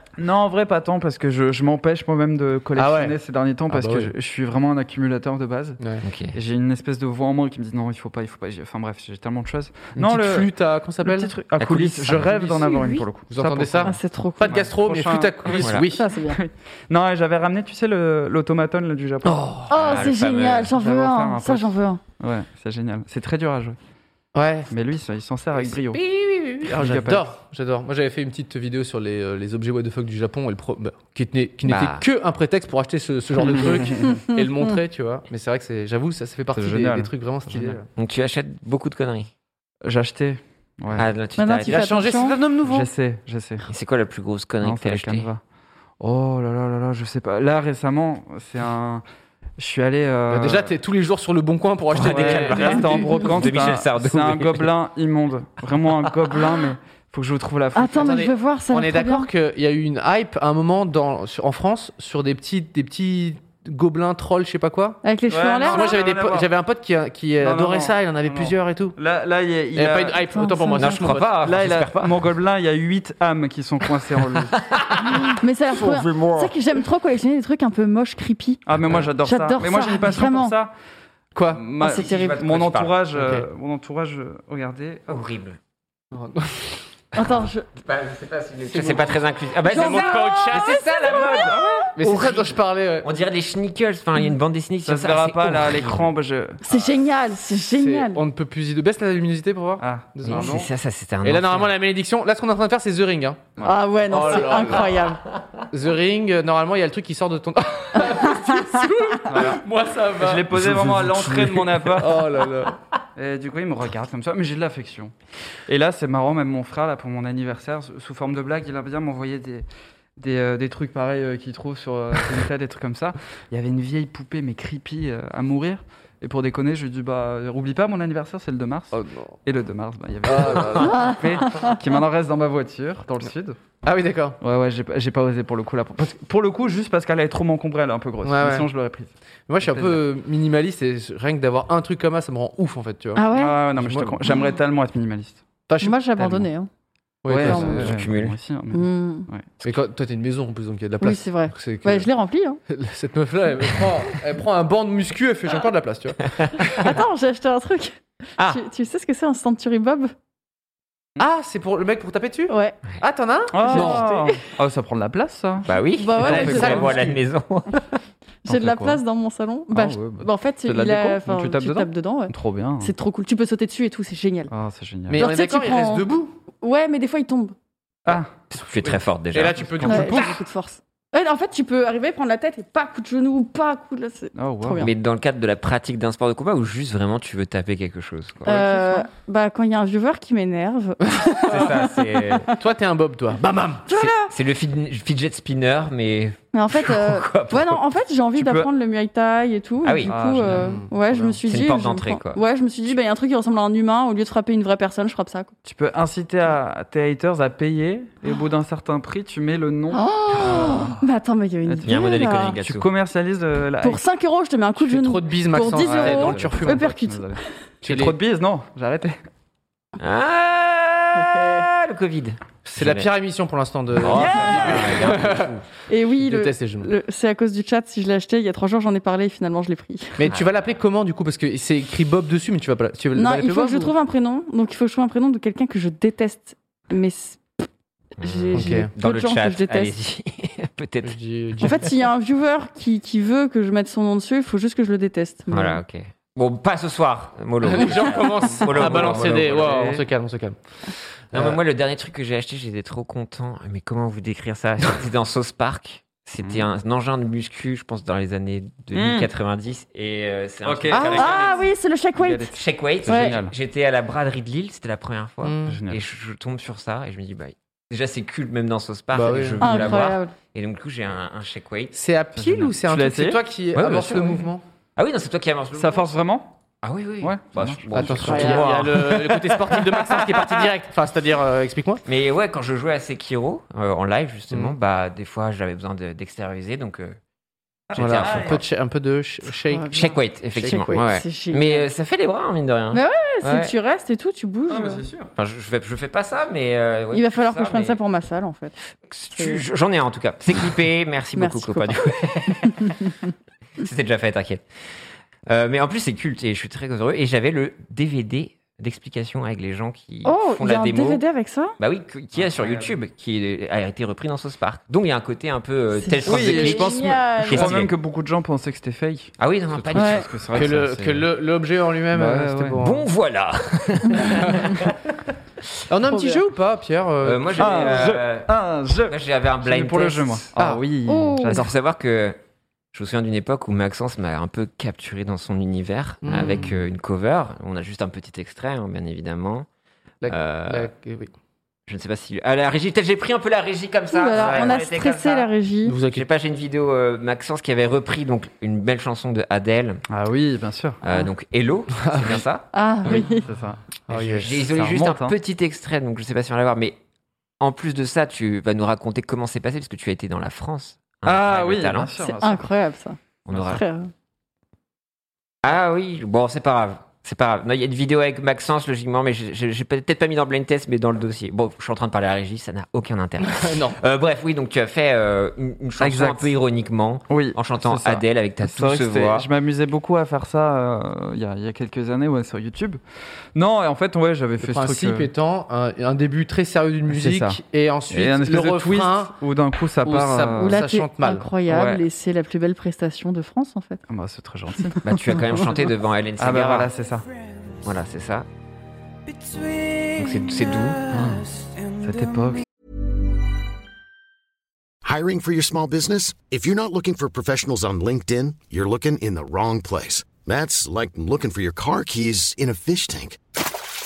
Non, en vrai, pas tant, parce que je, je m'empêche moi-même de collectionner Ah ouais. ces derniers temps, Ah parce bah que oui. je- je suis vraiment un accumulateur de base. Ok. Et J'ai une espèce de voix en moi qui me dit non, il faut pas, il faut pas. J'ai- Enfin bref, j'ai tellement de choses. Une non, petite le- flûte à. Comment ça Le s'appelle petit truc à La coulisses, coulisse. je rêve d'en Oui, avoir oui. une pour le coup. Vous entendez pour ça Ah, c'est trop Pas cool. de gastro, mais Prochain- flûte à coulisses, Voilà. oui. Ça, c'est bien. Non, et j'avais ramené, tu sais, le- l'automaton là, du Japon. Oh, Ah, c'est le fameux- génial, j'en veux J'avais offert un. un Ça, pote. j'en veux un. Ouais, c'est génial. C'est très dur à jouer. Ouais. Mais lui, ça, il s'en sert avec brio. Ah, Big up à j'adore, j'adore. Moi, j'avais fait une petite vidéo sur les, euh, les objets what the fuck du Japon et le pro- bah, qui, tenait- qui n'était Bah. que un prétexte pour acheter ce, ce genre de truc et le montrer, tu vois. Mais c'est vrai que c'est, j'avoue, ça, ça fait partie C'est des, génial. des trucs vraiment stylés. euh. Génial. Donc tu achètes beaucoup de conneries. J'ai acheté. Ouais. Ah, là, tu Maintenant, t'arrêtes. tu fais attention. homme J'essaie, j'essaie. Et C'est quoi la plus grosse connerie Non, que t'as c'est les achetée Canva. Oh là là là là, je sais pas. Là, récemment, c'est un. Je suis allé. euh, Bah, déjà, t'es tous les jours sur le bon coin pour acheter Ouais, des canevas. là, c'était en brocante. De c'est Michel un- Sardou. C'est un gobelin immonde. Vraiment un gobelin, mais faut que je vous trouve la photo. Attends, mais Attendez, je veux voir ça. a On l'air est trop d'accord qu'il y a eu une hype à un moment dans, sur- en France sur des petits, des petits gobelins trolls, je sais pas quoi. bien. Avec les cheveux Ouais, en l'air. non, Moi, là j'avais, des rien à po- voir. j'avais un pote qui, qui euh, Non, non, adorait non. ça, il en avait Non, plusieurs et tout. Là, là, il y a, Il n'y a pas une hype, Attends, autant pour moi. ça, Non, c'est je mon crois pote. pas. Là, il a- j'espère pas. mon gobelin, il y a 8 âmes qui sont coincées en lui. Mais ça a l'air trop bien. C'est vrai que j'aime trop collectionner des trucs un peu moches, creepy. Ah, mais moi, j'adore ça. J'adore mais moi, ça, j'ai une passion vraiment. Ah, pour ça. Quoi Ma- c'est terrible. Mon Je parle. entourage, euh, mon entourage, euh, regardez. Hop. Horrible. Oh, Attends, je. Ça, c'est Bah, pas très inclusif. Ah bah, Genre- ça montre pas au chat. C'est ça la mode. Mais c'est ça dont je parlais. euh, ouais. On dirait des schnickels. Enfin, il y a une bande dessinée qui Ça sur se verra c'est pas là à horrible. l'écran. bah, je- C'est génial, c'est génial. C'est- On ne peut plus y de. Baisse la luminosité pour voir. Ah, Désolé. Mais pardon. C'est ça, ça c'était un. Et là, enfer. normalement, la malédiction. Là, ce qu'on est en train de faire, c'est The Ring. hein. Ah ouais, non, Oh là c'est là. incroyable. The Ring, euh, normalement, il y a le truc qui sort de ton. Moi, ça va. Je l'ai posé vraiment à l'entrée de mon appart. Oh là là. Et du coup, il me regarde comme ça, mais j'ai de l'affection. Et là, c'est marrant, même mon frère, là, pour mon anniversaire, sous sous forme de blague, il a bien m'envoyé des, des, euh, des trucs pareils euh, qu'il trouve sur euh, sur Insta, des trucs comme ça. Il y avait une vieille poupée, mais creepy, euh, à mourir. Et pour déconner, je lui ai dit, bah, euh, oublie pas, mon anniversaire, c'est le 2 mars. Oh non. Ah Et le 2 mars, bah, il y avait une poupée qui maintenant reste dans ma voiture, dans le sud. Ah oui, d'accord. Ouais, ouais, j'ai pas- j'ai pas osé pour le coup, là. Parce que- pour le coup, juste parce qu'elle est trop m'encombrée, elle est un peu grosse. Ouais, ouais. Sinon, je l'aurais prise. Moi, je suis un peu minimaliste et rien que d'avoir un truc comme ça, ça me rend ouf en fait, tu vois. Ah ouais Ah, ouais, non, mais je te Moi- con- j'aimerais tellement être minimaliste. Toi, je suis- Moi, j'ai abandonné. hein. Ouais, Ouais, toi, non, c'est- mais- ouais. ouais, j'accumule. moi aussi, hein, mais- Mm. Mais quand, toi, t'as une maison en plus, donc il y a de la Oui, place. c'est vrai. C'est que- Ouais, je l'ai rempli. hein. Cette meuf-là, elle, me prend, elle prend un banc de muscu, elle fait j'ai encore de la place, tu vois. Hein Attends, j'ai acheté un truc. Ah. Tu, tu sais ce que c'est un Century Bob Ah, c'est pour le mec pour taper dessus Ouais. Ah, t'en as un Ah, Ah, ça prend de la place, ça. Bah oui. Bah ouais, On mais fait c'est ça, ça, voilà la maison. J'ai de la quoi place dans mon salon. Bah, Ah je- ouais, bah, bah, en fait, de la il a- déco, enfin, donc tu tapes dedans ouais. Trop bien. C'est trop cool. Tu peux sauter dessus et tout, c'est génial. Ah, c'est génial. Mais Genre, on est tu sais, tu d'accord, il prends- reste debout. Ouais, mais des fois, il tombe. Ah, Tu es très forte déjà. Et là, tu peux du Ouais, coup j'ai pouf, beaucoup de force. Ouais, en fait, tu peux arriver, prendre la tête et pas coup de genou, pas coup de. là, c'est- Oh, Trop bien. Mais dans le cadre de la pratique d'un sport de combat ou juste vraiment tu veux taper quelque chose quoi. Euh, bah, quand il y a un viewer qui m'énerve. C'est ça, c'est- euh, Toi, t'es un bob, toi. Bam, bam. c'est le fid- fidget spinner, mais Mais en fait, euh, Pourquoi pas ouais, non, en fait, j'ai envie Tu peux- d'apprendre le Muay Thai et tout. Ah et oui. Du coup, Ah, génial. euh, Mmh, ouais, je bien. me suis C'est dit. une porte je vais d'entrée, me prendre- quoi. Ouais, je me suis dit, bah, il y a un truc qui ressemble à un humain. Au lieu de frapper une vraie personne, je frappe ça. Quoi. Tu peux inciter à tes haters à payer et au bout d'un certain prix, tu mets le nom. Bah, attends, mais il y a une. Il il y a un idée, modèle là. économique tu là-dessous. commercialises euh, la. Pour 5 euros, je te mets un coup de Tu fais genou. trop de bises, Pour Maxence. 10 Ouais, euros, Euh, dans le turfu, mon pote. Uppercut. Désolé. Tu J'ai les- trop de bises, non, j'ai arrêté. Euh. Ah, le Covid. C'est la pire émission pour l'instant de. Et Je oui, le- déteste les genoux. le- c'est à cause du chat. Si je l'ai acheté il y a 3 jours, j'en ai parlé et finalement, je l'ai pris. Mais tu vas l'appeler comment du coup Parce que c'est écrit Bob dessus, mais tu vas pas. Tu vas Non, l'appeler il faut Bob que je ou- trouve un prénom. Donc, il faut que je trouve un prénom de quelqu'un que je déteste. Mais c'est- j'ai Mmh. j'ai Ok. peu Dans de le gens chat, que je déteste. allez-y. Peut-être. Je dis- je dis- En fait, s'il y a un viewer qui, qui veut que je mette son nom dessus, il faut juste que je le déteste. Mais- Voilà, ok. Bon, pas ce soir, mollo. les gens commencent Voilà, à voilà, balancer voilà, des. voilà. Wow, on se calme, on se calme. Non, Euh, mais moi, le dernier truc que j'ai acheté, j'étais trop content. Mais comment vous décrire ça C'était dans Sauce Park. C'était Hmm. un engin de muscu, je pense, dans les années 2090. Et euh, c'est un Ok. truc Ah, avec- Ah oui, c'est le check weight. Shake Weight. Ouais. Génial. J'étais à la braderie de Lille, c'était la première fois. hmm. Génial. Et je, je tombe sur ça et je me dis, bah, déjà, c'est cool, même dans Sauce Park. Bah et oui. Je veux l'avoir. Incroyable. Et donc, du coup, j'ai un, un Shake Weight. C'est à Ça, pile j'aime ou c'est un Tu l'as truc C'est essayé toi qui bien amorce sûr, le oui. mouvement Ah oui, non, c'est toi qui amorce le Ça mouvement. force vraiment Ah oui, oui. Ouais, Bah, ça je- marche. bon, Attention, je- il y a, il y a hein. le, le côté sportif de Maxence qui est parti direct. Enfin, c'est-à-dire, euh, explique-moi. Mais ouais, quand je jouais à Sekiro euh, en live justement, Mm. bah des fois j'avais besoin de- d'extérioriser, donc euh, j'étais Ah, Voilà, à fond, un, peu quoi. de, sh- un peu de sh- shake. Ouais. Shake weight, effectivement. Shake weight, ouais, ouais. C'est génial. Mais euh, ça fait les bras hein, mine de rien. Mais Ouais, ouais. Si tu restes et tout, tu bouges. sûr. Enfin, je, je fais, je fais pas ça, mais euh, ouais, il va falloir ça, que je prenne mais- ça pour ma salle en fait. Tu- je- J'en ai un en tout cas. C'est clippé. Merci Merci, beaucoup, copain. C'était déjà fait, t'inquiète. Euh, mais en plus c'est culte et je suis très heureux. Et j'avais le DVD d'explication avec les gens qui Oh, font il y a la un démo. DVD avec ça Bah oui, qui qui est sur YouTube, qui est- a été repris dans Sauce Park. Donc il y a un côté un peu euh, C'est tel sens Oui, de et clip. je pense- Génial. Je crois Stylé. même que beaucoup de gens pensaient que c'était fake. Ah oui, non, non, pas du tout. Ouais. Parce que c'est Que vrai le- ça, que c'est- le- l'objet en lui-même, Bah euh, ouais, c'était ouais. pour- Bon hein. voilà. On a un Trop petit bien. jeu ou pas, Pierre Euh, Euh, moi j'avais Ah, euh, Un jeu moi, j'avais un blind C'est pour le test. jeu, moi. Ah, oui. Oh. Alors faut savoir que je me souviens d'une époque où Maxence m'a un peu capturé dans son univers Hmm. Mm. avec euh, une cover. On a juste un petit extrait, hein, bien évidemment. La- Euh, la- euh, oui. Je ne sais pas si ah la régie. Peut-être j'ai pris un peu la régie comme Ouh ça. là là, Ouais, on a était comme stressé ça. la régie. Ne vous Je sais inquiétez pas, j'ai une vidéo euh, Maxence qui avait repris donc une belle chanson de Adele, Ah oui, bien sûr. euh, donc Hello, c'est bien ça. Ah oui. C'est ça. pas. Oh, Je- yes. J'ai isolé Ça juste remonte, un hein. petit extrait, donc je sais pas si on va l'avoir, mais en plus de ça, tu vas nous raconter comment c'est passé, parce que tu as été dans la France. Ah Incroyable oui, talent. bien sûr. C'est bien sûr. incroyable ça. On aura... Frère. Ah oui, bon, c'est pas grave. C'est pas grave. Non, Il y a une vidéo avec Maxence, logiquement, mais j'ai- j'ai j'ai peut-être pas mis dans le blind test, mais dans le dossier. Bon, je suis en train de parler à la régie, ça n'a aucun intérêt. non. Euh, bref, oui, donc tu as fait euh, une, une chanson Exact. un peu ironiquement, Oui. en chantant C'est ça. Adèle avec ta C'est vrai douce que c'était- voix. Je m'amusais beaucoup à faire ça euh, il y, a, il y a quelques années ouais, sur YouTube. Non, et en fait, ouais, j'avais Le fait ce truc. principe euh, étant un, un début très sérieux d'une C'est musique ça. et ensuite et un le espèce de twist refrain. où d'un coup ça où part. ça- euh, où Ou la- là, ça t'es chante mal. incroyable Ouais. et c'est la plus belle prestation de France en fait. Ah bah, c'est très gentil. Bah, tu as quand même chanté devant Hélène ah bah Segarra. voilà, c'est ça. Voilà, c'est ça. Donc c'est- c'est doux. Cette époque. Hiring for your small business? If you're not looking for professionals on LinkedIn, you're looking in the wrong place. That's like looking for your car keys in a fish tank.